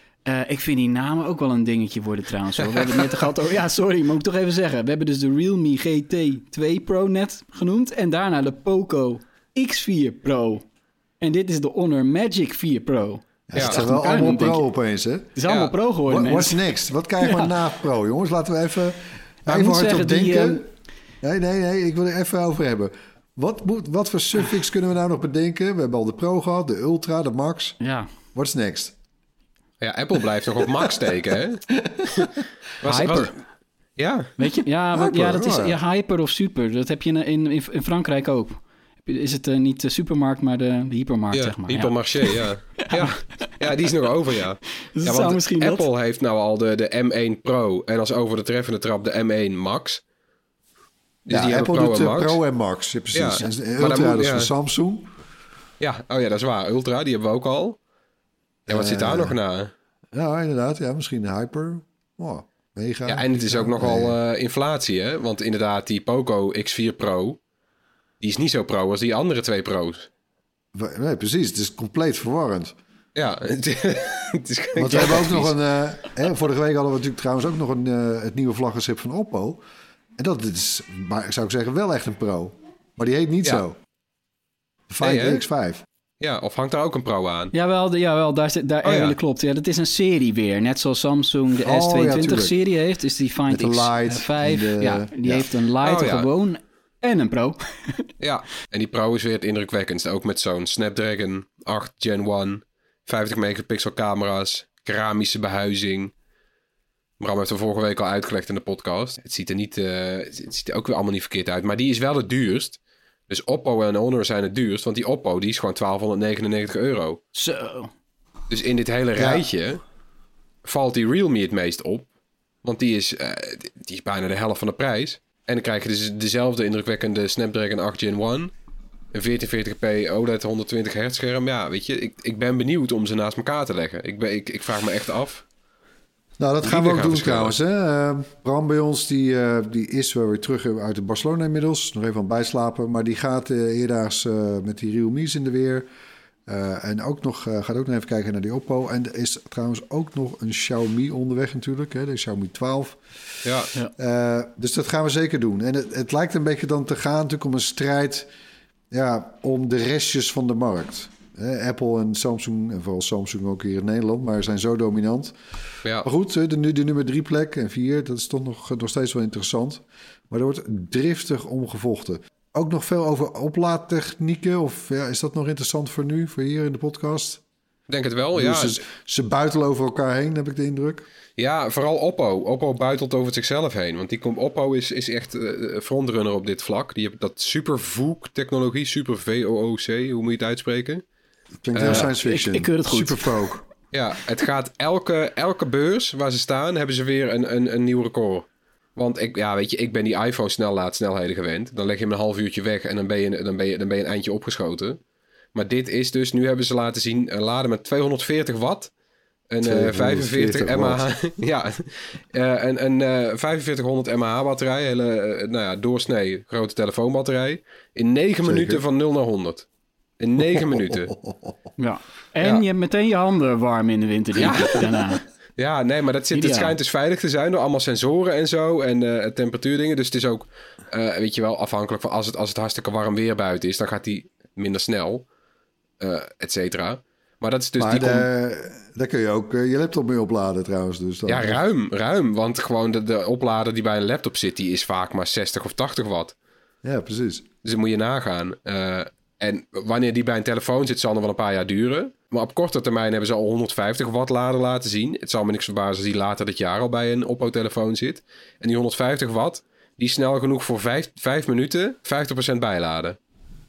Eh, ik vind die namen ook wel een dingetje worden trouwens. Hoor. We hebben het net gehad over... Ja, sorry, moet ik toch even zeggen. We hebben dus de Realme GT2 Pro net genoemd. En daarna de Poco X4 Pro. En dit is de Honor Magic 4 Pro. ja, het zijn wel allemaal pro opeens, hè? Het is allemaal Ja. pro geworden, What, what's next? Wat krijgen we Ja. na pro, jongens? Laten we even, even moet hardop zeggen, die, denken. eh, Nee, nee, nee, ik wil er even over hebben. Wat, moet, wat voor suffix kunnen we nou nog bedenken? We hebben al de Pro gehad, de Ultra, de Max. Ja, What's next? Ja, Apple blijft nog op max steken, hè? Was- Hyper. was- ja, Weet je? Ja, Hyper, ja dat is ja. hyper of super. Dat heb je in, in, in Frankrijk ook. Heb je- Is het eh, niet de supermarkt, maar de, de hypermarkt, ja zeg maar. Ja. hypermarché, ja. ja. Ja, die is nog over, ja. Dus ja, dat... Apple heeft nou al de, de M1 Pro en als over de treffende trap de M1 Max. Dus die ja, hebben Apple Pro doet en Max. Pro en Max, ja, precies. Ja, En maar Ultra moet- dat is ja. van Samsung. Ja, oh ja, dat is waar. Ultra, die hebben we ook al. En wat zit daar Eh, nog na? Ja, inderdaad. Ja, misschien Hyper. Oh, mega. Ja, en het is ook nogal eh, inflatie, hè? Want inderdaad, die Poco X4 Pro, die is niet zo pro als die andere twee Pro's. Nee, precies. Het is compleet verwarrend. Ja, het, het is Want we hebben ook nog een... eh, hè, vorige week hadden we natuurlijk trouwens ook nog een, het nieuwe vlaggenschip van Oppo. En dat is, maar zou ik zeggen, wel echt een Pro. Maar die heet niet Ja. zo. De Find Nee, hè? X5. Ja, of hangt daar ook een Pro aan? Jawel, de, jawel daar, zit- daar Oh, ja. klopt. Ja, dat is een serie weer. Net zoals Samsung de Oh, ja, tuurlijk. S22-serie heeft. Dus die Find Met de Lite X5. en de- ja, die ja. heeft een Lite Oh, gewoon en een Pro. Ja, en die Pro is weer het indrukwekkendste. Ook met zo'n Snapdragon 8 Gen 1, 50 megapixel camera's, keramische behuizing. Bram heeft er vorige week al uitgelegd in de podcast. Het ziet er niet, eh, het ziet er ook weer allemaal niet verkeerd uit. Maar die is wel het duurst. Dus Oppo en Honor zijn het duurst. Want die Oppo die is gewoon 1299 euro. Zo. Dus in dit hele rijtje valt die Realme het meest op. Want die is, eh, die is bijna de helft van de prijs. En dan krijg je dus dezelfde indrukwekkende Snapdragon 8 Gen 1. Een 1440p OLED 120 hertz scherm. Ja, weet je, ik, ik ben benieuwd om ze naast elkaar te leggen. Ik, ben, ik, ik vraag me echt af. Nou, dat gaan we ook gaan doen trouwens. Hè? Eh, Bram bij ons, die, eh, die is wel weer terug uit de Barcelona inmiddels. Nog even aan bijslapen. Maar die gaat uh, eerdaags eh, met die Realme's in de weer. En ook nog, gaat ook nog even kijken naar die Oppo. En er is trouwens ook nog een Xiaomi onderweg natuurlijk. Hè? De Xiaomi 12. Ja, dus dat gaan we zeker doen. En het, het lijkt een beetje dan te gaan natuurlijk om een strijd ja, om de restjes van de markt. Eh, Apple en Samsung, en vooral Samsung ook hier in Nederland, maar zijn zo dominant. ja. Maar goed, eh, de, nu- de nummer drie plek en vier, dat is toch nog, nog steeds wel interessant. Maar er wordt driftig om gevochten. Ook nog veel over oplaadtechnieken. Of ja, is dat nog interessant voor nu, voor hier in de podcast? ik denk het wel. Ja, ze, ze buitelen over elkaar heen, heb ik de indruk. ja vooral Oppo. Oppo buitelt over zichzelf heen. Want die komt, Oppo is, is echt eh, frontrunner op dit vlak. Die hebben dat super VOOC technologie, super VOOC, hoe moet je het uitspreken? Klinkt heel Eh, science fiction. ik- ik keur het goed. Super folk. Ja, het gaat elke, elke beurs waar ze staan, hebben ze weer een, een, een nieuw record. Want ik, ja, weet je, ik ben die iPhone snelheidsnelheden gewend. Dan leg je hem een half uurtje weg en dan ben je, dan ben je, dan ben je een eindje opgeschoten. Maar dit is dus, nu hebben ze laten zien, een laden met 240 watt. Een eh, 240 45 mAh. ja, eh, een, een eh 4500 mAh batterij. Hele, eh, nou ja, doorsnee grote telefoonbatterij. In 9 Zeker. minuten van 0 naar 100. In 9 minuten. Ja. En Ja. je hebt meteen je handen warm in de winter, ik, daarna. Ja, nee, maar dat zit, het schijnt dus veilig te zijn door allemaal sensoren en zo en eh, temperatuurdingen. Dus het is ook, eh, weet je wel, afhankelijk van als het, als het hartstikke warm weer buiten is, dan gaat die minder snel, eh et cetera. Maar dat is dus maar die. daar, daar kun je ook je laptop mee opladen trouwens. Dus dan, ja, ruim, ruim. Want gewoon de, de oplader die bij een laptop zit, die is vaak maar 60 of 80 watt. Ja, precies. Dus dan moet je nagaan. Eh, en wanneer die bij een telefoon zit, zal nog wel een paar jaar duren. Maar op korte termijn hebben ze al 150 watt lader laten zien. Het zal me niks verbazen als die later dit jaar al bij een Oppo-telefoon zit. En die 150 watt, die snel genoeg voor 5, 5 minuten 50% bijladen.